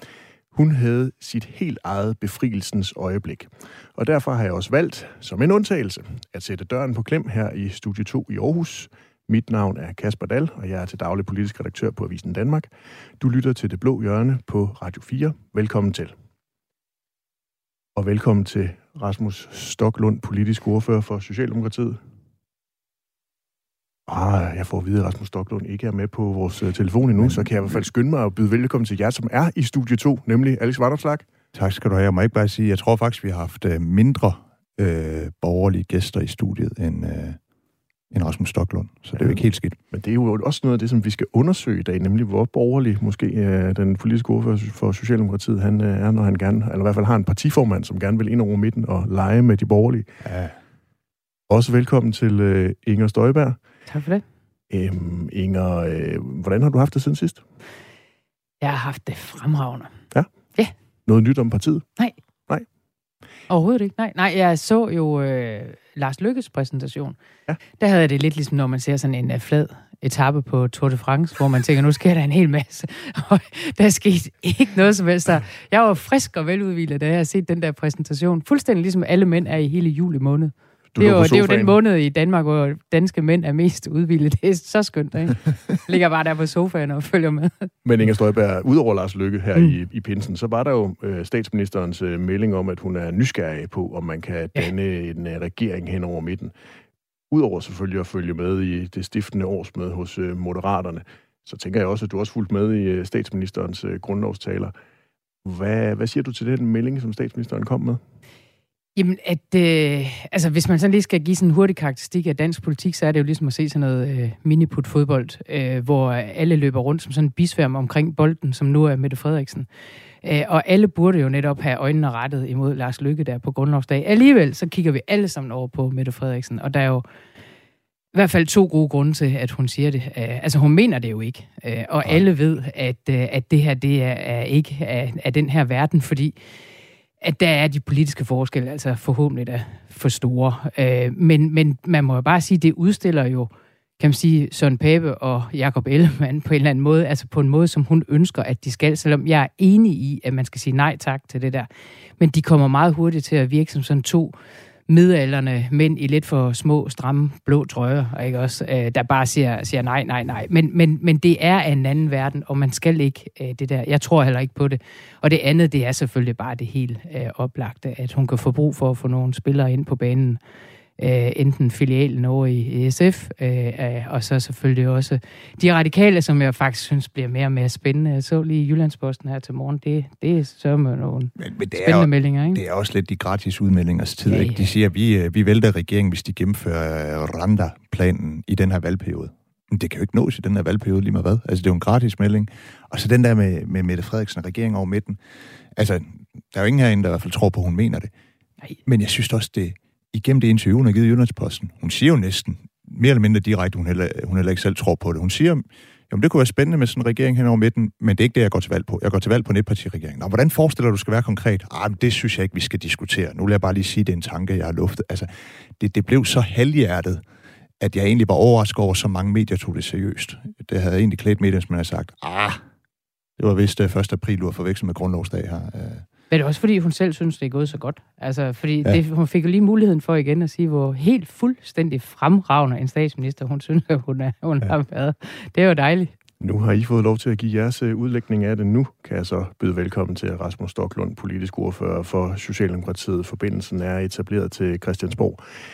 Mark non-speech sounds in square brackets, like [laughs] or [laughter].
Hun havde sit helt eget befrielsens øjeblik. Og derfor har jeg også valgt, som en undtagelse, at sætte døren på klem her i Studie 2 i Aarhus. Mit navn er Kasper Dal, og jeg er til daglig politisk redaktør på Avisen Danmark. Du lytter til Det Blå Hjørne på Radio 4. Velkommen til. Og velkommen til Rasmus Stoklund, politisk ordfører for Socialdemokratiet. Ah, jeg får at vide, at Rasmus Stoklund ikke er med på vores uh, telefon endnu, Men, så kan jeg i hvert fald skynde mig at byde velkommen til jer, som er i studie 2, nemlig Alex Vanderslag. Tak skal du have. Jeg må ikke bare sige, jeg tror faktisk, vi har haft uh, mindre uh, borgerlige gæster i studiet end, uh, end Rasmus Stoklund, så det er jo ikke helt skidt. Men det er jo også noget af det, som vi skal undersøge i dag, nemlig hvor borgerlig måske uh, den politiske ordfører for Socialdemokratiet han uh, er, når han gerne, eller i hvert fald har en partiformand, som gerne vil ind over midten og lege med de borgerlige. Ja. Også velkommen til uh, Inger Støjberg. Tak for det. Øhm, Inger, øh, hvordan har du haft det siden sidst? Jeg har haft det fremragende. Ja? Ja. Noget nyt om partiet? Nej. Nej? Overhovedet ikke. Nej, nej jeg så jo øh, Lars Lykkes præsentation. Ja. Der havde jeg det lidt ligesom, når man ser sådan en uh, flad etape på Tour de France, hvor man tænker, nu sker der en hel masse. [laughs] Og der er sket ikke noget som helst. Jeg var frisk og veludvilet, da jeg har set den der præsentation. Fuldstændig ligesom alle mænd er i hele juli måned. Du det, er jo, det er jo den måned i Danmark, hvor danske mænd er mest udvilde. [laughs] Det er så skønt, ikke? [laughs] Ligger bare der på sofaen og følger med. Men Inger Støjberg, udover Lars Lykke her mm. i, i Pinsen, så var der jo øh, statsministerens øh, melding om, at hun er nysgerrig på, om man kan danne ja. en øh, regering hen over midten. Udover selvfølgelig at følge med i det stiftende årsmøde hos øh, Moderaterne, så tænker jeg også, at du også fulgt med i øh, statsministerens øh, grundlovstaler. Hvad, hvad siger du til den melding, som statsministeren kom med? Jamen, at, øh, altså, hvis man sådan lige skal give sådan en hurtig karakteristik af dansk politik, så er det jo ligesom at se sådan noget øh, miniput-fodbold, øh, hvor alle løber rundt som sådan en bisværm omkring bolden, som nu er Mette Frederiksen. Øh, og alle burde jo netop have øjnene rettet imod Lars Lykke der på grundlovsdag. Alligevel, så kigger vi alle sammen over på Mette Frederiksen, og der er jo i hvert fald to gode grunde til, at hun siger det. Øh, altså, hun mener det jo ikke. Øh, og alle ved, at, øh, at det her, det er, er ikke af, af den her verden, fordi at der er de politiske forskelle altså forhåbentlig da for store. Øh, men, men man må jo bare sige, det udstiller jo, kan man sige, Søren Pape og Jakob Ellemann på en eller anden måde, altså på en måde, som hun ønsker, at de skal, selvom jeg er enig i, at man skal sige nej tak til det der. Men de kommer meget hurtigt til at virke som sådan to midalderne mænd i lidt for små, stramme, blå trøjer, ikke også, øh, der bare siger, siger nej, nej, nej. Men, men, men det er en anden verden, og man skal ikke øh, det der. Jeg tror heller ikke på det. Og det andet, det er selvfølgelig bare det helt øh, oplagte, at hun kan få brug for at få nogle spillere ind på banen, øh, enten filialen over i SF, øh, øh, og så selvfølgelig også de radikale, som jeg faktisk synes bliver mere og mere spændende. Jeg så lige Jyllandsposten her til morgen, det, det er så med nogle men, men det spændende er, meldinger. Ikke? Det er også lidt de gratis udmeldingers tid. Ja, ja. Ikke? De siger, at vi, øh, vi vælter regeringen, hvis de gennemfører Randa-planen i den her valgperiode. Men det kan jo ikke nås i den her valgperiode lige med hvad. Altså, det er jo en gratis melding. Og så den der med, med Mette Frederiksen og regeringen over midten. Altså, der er jo ingen herinde, der i hvert fald tror på, at hun mener det. Nej. Men jeg synes også, det, igennem det interview, hun har givet Jyllandsposten. Hun siger jo næsten, mere eller mindre direkte, hun heller, hun heller ikke selv tror på det. Hun siger, jamen det kunne være spændende med sådan en regering hen over midten, men det er ikke det, jeg går til valg på. Jeg går til valg på en etpartiregering. Nå, hvordan forestiller du, du skal være konkret? Ah, det synes jeg ikke, vi skal diskutere. Nu vil jeg bare lige sige, det er en tanke, jeg har luftet. Altså, det, det blev så halvhjertet, at jeg egentlig var overrasket over, så mange medier tog det seriøst. Det havde egentlig klædt medier, som man havde sagt, ah, det var vist øh, 1. April, du har forvekslet med grundlovsdag her. Øh. Men det er også fordi, hun selv synes, det er gået så godt. Altså, fordi ja. det, hun fik jo lige muligheden for igen at sige, hvor helt fuldstændig fremragende en statsminister, hun synes, at hun, er, hun ja. har været. Det er jo dejligt. Nu har I fået lov til at give jeres øh, udlægning af det. Nu kan jeg så byde velkommen til Rasmus Stoklund, politisk ordfører for Socialdemokratiet. Forbindelsen er etableret til Christiansborg.